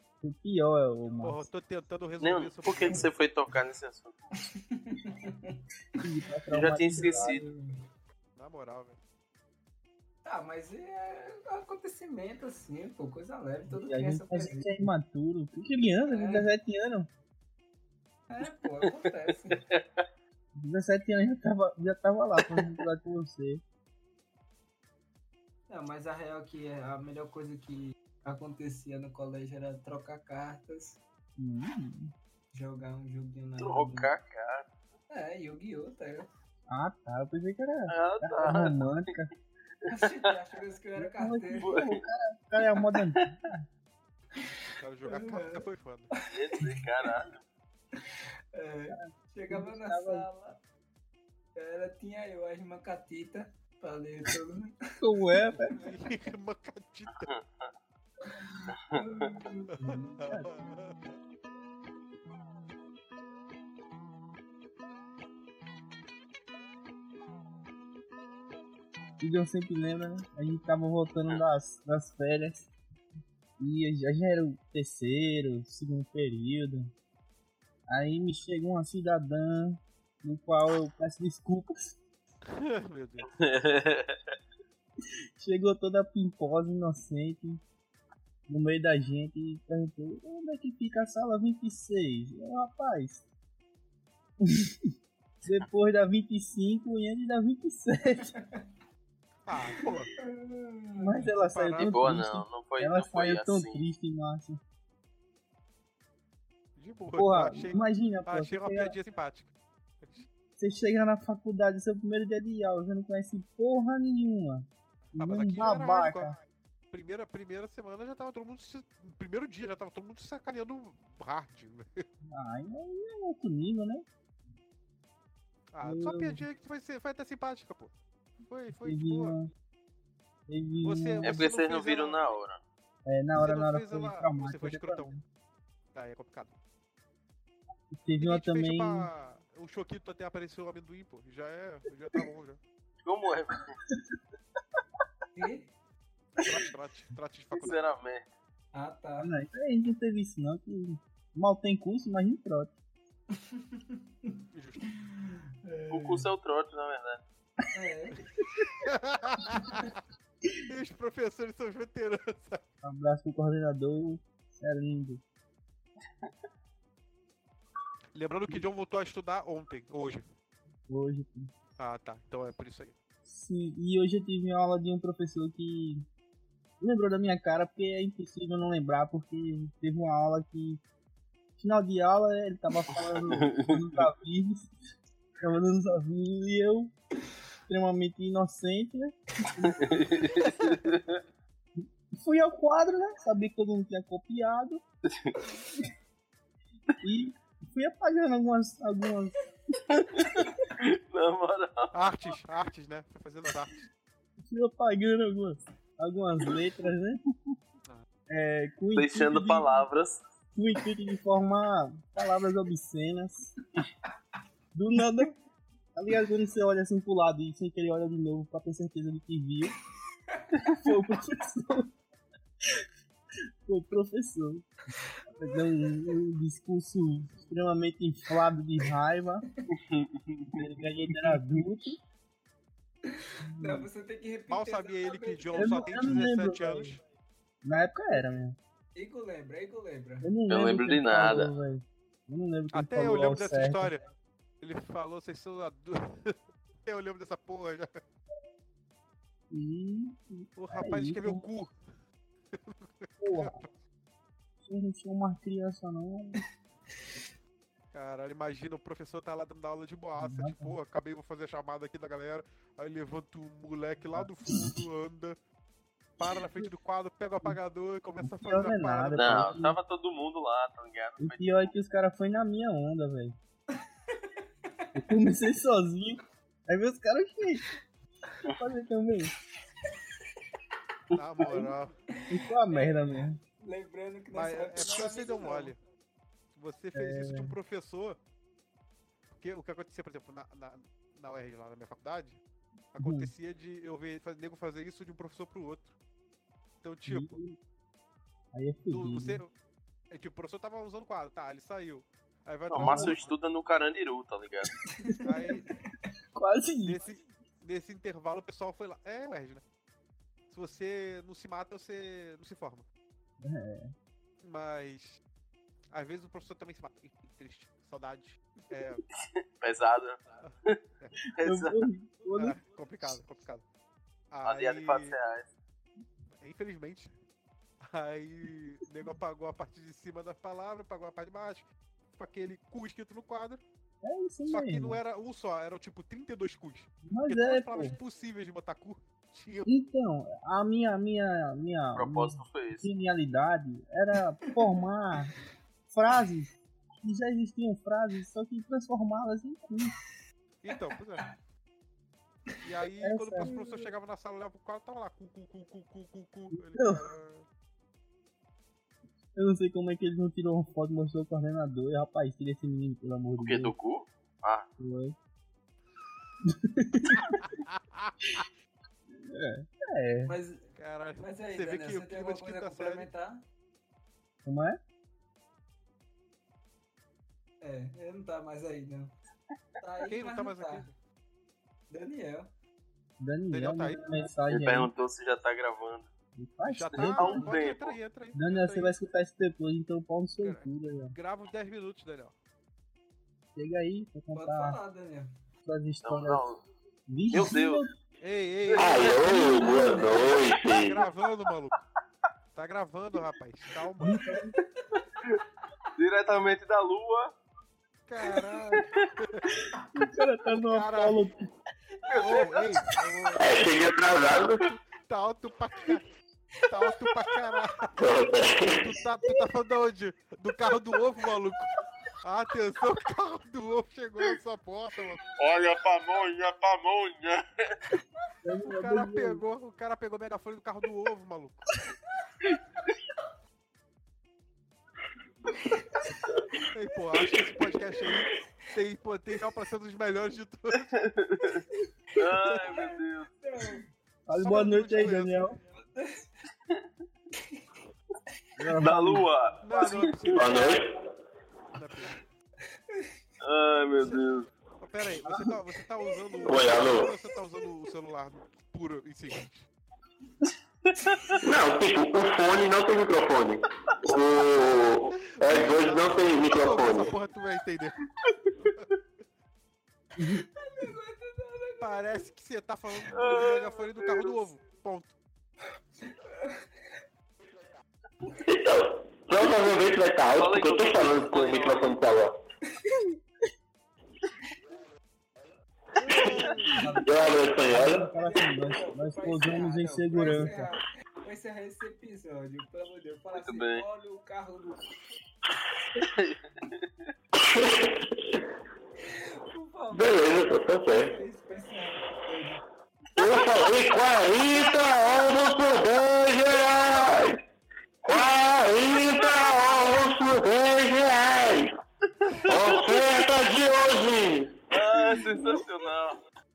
O pior é o Porra, eu Márcio. tô tentando resolver Não, esse por que que problema. você foi tocar nesse assunto? Eu já Ele tá tinha traumatizado. esquecido. Na moral, velho. Tá, mas é acontecimento assim, pô, coisa leve, toda E a gente criança a faz gente isso. é imaturo. O que ele anda? É. 17 anos. É, pô, acontece. 17 anos já tava, já tava lá falando falar com você. Não, mas a real é que a melhor coisa que acontecia no colégio era trocar cartas, Hum. jogar um joguinho na. Trocar, cara. É, Yu-Gi-Oh! Tá? ligado? Ah, tá. Eu pensei que era Ah, carta tá. romântica. Achei que eu era Eu falei, carteiro. pô, O cara, o cara é a moda antiga. O cara jogar É. carta foi foda. Esse caralho. É, chegava na Tava- sala, era, tinha eu as macatitas pra ler todo mundo. Como é, velho? Macatita. E eu sempre lembra, né? A gente tava voltando das, das férias. E já, já era o terceiro, segundo período. Aí me chega uma cidadã, no qual eu peço desculpas. Meu Deus. Chegou toda pimposa, inocente, no meio da gente e perguntou: onde é que fica a sala 26? Eu, rapaz. Depois da 25 e antes da 27. Ah, pô. Mas ela saiu Tá De tão boa, triste. não. Não foi, Ela não foi saiu tão assim. triste, Márcio. De boa. Porra, achei, imagina, pô, achei uma você, chega, piadinha simpática. você chega na faculdade, seu primeiro dia de aula, você não conhece porra nenhuma. Ah, mas um aqui já era babaca. hardcore. Primeira, primeira semana já tava todo mundo. se- Primeiro dia já tava todo mundo se sacaneando hard. né? Ah, aí é outro nível, né? Ah, só Hum. piadinha que vai, ser, vai até simpática, pô. Foi, foi de Teve boa. uma- teve Você- uma- É porque Você não vocês não fez viram ela- na hora. é, na você hora, não na hora fez foi ela- traumático. você foi depois- escrotão. Aí é complicado. Teve uma Ninguém te fez também. chupar O Choquito até apareceu o amendoim, pô. Já é. Já tá bom, já. Como é? E- Trote, trote, trote de faculdade. Sinceramente. Ah, tá. Não, isso aí não teve isso não, que mal tem curso, mas em trote. Justo. O curso é o trote, na verdade. É, E os professores são os veteranos. Um abraço pro coordenador. Você é lindo. Lembrando que John voltou a estudar ontem, hoje. Hoje. Ah, tá. Então é por isso aí. Sim, e hoje eu tive aula de um professor que lembrou da minha cara, porque é impossível não lembrar, porque teve uma aula que. Final de aula, ele tava falando dos avisos, tava dando os avisos, e eu, extremamente inocente, né? Fui ao quadro, né? Sabia que todo mundo tinha copiado. e fui apagando algumas, algumas Na moral. Artes, artes, né? Foi fazendo as artes. fui apagando algumas, algumas letras, né? É, com o intuito Deixando de- palavras. com o intuito de formar palavras obscenas. Do nada. Aliás, quando você olha assim pro lado e sem que ele olha de novo pra ter certeza de que viu, foi o professor. Foi o professor. Fazer um, um discurso extremamente inflado de raiva. Ele ganhei era adulto. Hum. não, então você tem que repetir. Mal sabia ele que exatamente. John Eu só não- tem eu não lembro, 17 velho. anos. Na época era, mesmo. Igor lembra, Igor lembra. Eu não lembro. Eu lembro quem de nada. falou, velho. eu não lembro. quem Até eu falou ao lembro dessa certo. história. Ele falou, vocês são adultos. Até eu lembro dessa porra já. E O rapaz É isso. escreveu cu. Porra. Eu não sou uma criança, não. Caralho, imagina o professor tá lá dando aula de boaça, tipo, pô, acabei, vou fazer a chamada aqui da galera. Aí levanta o moleque lá do fundo, anda, para na frente do quadro, pega o apagador e começa a Não fazer é a parada. nada. Não, tava todo mundo lá, tá ligado? O pior é que os caras foi na minha onda, velho. Eu comecei sozinho. Aí veio os caras que. é Vou fazer também. Na moral. Ficou a merda mesmo. Lembrando que Mas nessa é, é época porque não você deu não. mole. Você fez isso de um professor. Porque o que acontecia, por exemplo, na, na, na UERJ lá na minha faculdade, acontecia de eu ver fa- nego fazer isso de um professor pro outro. Então, tipo, Aí é tu, fudido. você. É, tipo, o professor tava usando o quadro, tá, ele saiu. Aí vai Não, entrar tipo, Márcio outro, estuda no Carandiru, tá ligado? Aí, Quase isso. nesse, nesse intervalo, o pessoal foi lá. É, UERJ, né? Se você não se mata, você não se forma. É. Mas. Às vezes o professor também se mata. Ih, Triste. Saudade. É, Pesado. Eu Pesado. morri. Eu não- é, complicado, complicado. Baseado Aí, em fatos reais. infelizmente. Aí o nego apagou a parte de cima da palavra, apagou a parte de baixo. Com aquele cu escrito no quadro. É isso Só que não mesmo. era um só, eram tipo 32 cus. Porque Mas todas é, as pô. palavras possíveis de botar cu tinha. Então, a minha. minha, minha O propósito foi esse. genialidade era formar frases que já existiam frases, só que transformá-las em cu. Então, pois é. E aí, Essa- é quando o professor chegava na sala, olhava pro quadro, tava lá, cu, cu, cu, cu, cu, cu, cu. Ele, Não. "Ah, Eu não sei como é que ele não tirou uma foto e mostrou o coordenador. E, rapaz, tira esse menino, pelo amor O de que? Deus. Do cu? Foi. é, é. Mas, Caralho. mas aí, Você vê Daniel, que o você tem clima alguma de coisa quinta a série. complementar? Como é? É, ele não tá mais aí, não. Tá aí, Quem não mas tá mais aqui? Daniel. Daniel, Daniel tá aí? manda mensagem Ele aí. perguntou se já tá gravando. Faz Já tá. tempo. há um Pode tempo. entrar aí, entra aí. Daniel, entra você aí. vai escutar isso depois, então pau no seu Cara. cu, Daniel. Grava os 10 minutos, Daniel. Chega aí pra Pode contar falar, Daniel. suas Não, histórias. Então, não. Vixe, Meu Deus. Ei, ei, ei. Alô, boa Tá noite. gravando, maluco. Tá gravando, rapaz. Calma. Diretamente da lua. Caralho. O cara tá numa Cara. aula. Ô, ei, ô, É, cheguei atrasado. tá alto pra caralho. Tá alto pra caralho. Tu tá, tu tá falando de onde? Do carro do ovo, maluco. Atenção, o carro do ovo chegou na sua porta, mano. Olha a pamonha, a pamonha. O cara pegou, o cara pegou o megafone do carro do ovo, maluco. Ei, pô, acho que esse podcast aí tem potencial pra ser um dos melhores de todos. Ai, meu Deus. Fala Só boa pra noite aí, Deus, Daniel. Da lua. Não, não é possível. Boa noite. Não é possível. meu Deus. Pera aí, você tá, você tá usando. o- Oi, alô? Você tá usando o celular puro em si. Então, Não, tipo, o fone não tem microfone. O S2 não tem Essa microfone. porra tu vai entender. Parece que você tá falando do megafone do carro do ovo. Ponto. Então, provavelmente vai estar alto, Fala aí porque eu tô que eu falando tô com o falando. microfone do celular. Eu abro a espanhola. Fala assim, nós, nós Vai encerrar, pousamos em não, segurança. Vai encerrar, vai encerrar esse episódio, pelo amor de Deus. Fala Muito assim, bem. olha o carro do. Por favor. Beleza, tá certo. É especial. Eu falei 40 ovos por 10 reais! 40 ovos por 10 reais! Oferta de hoje! Ah, sensacional.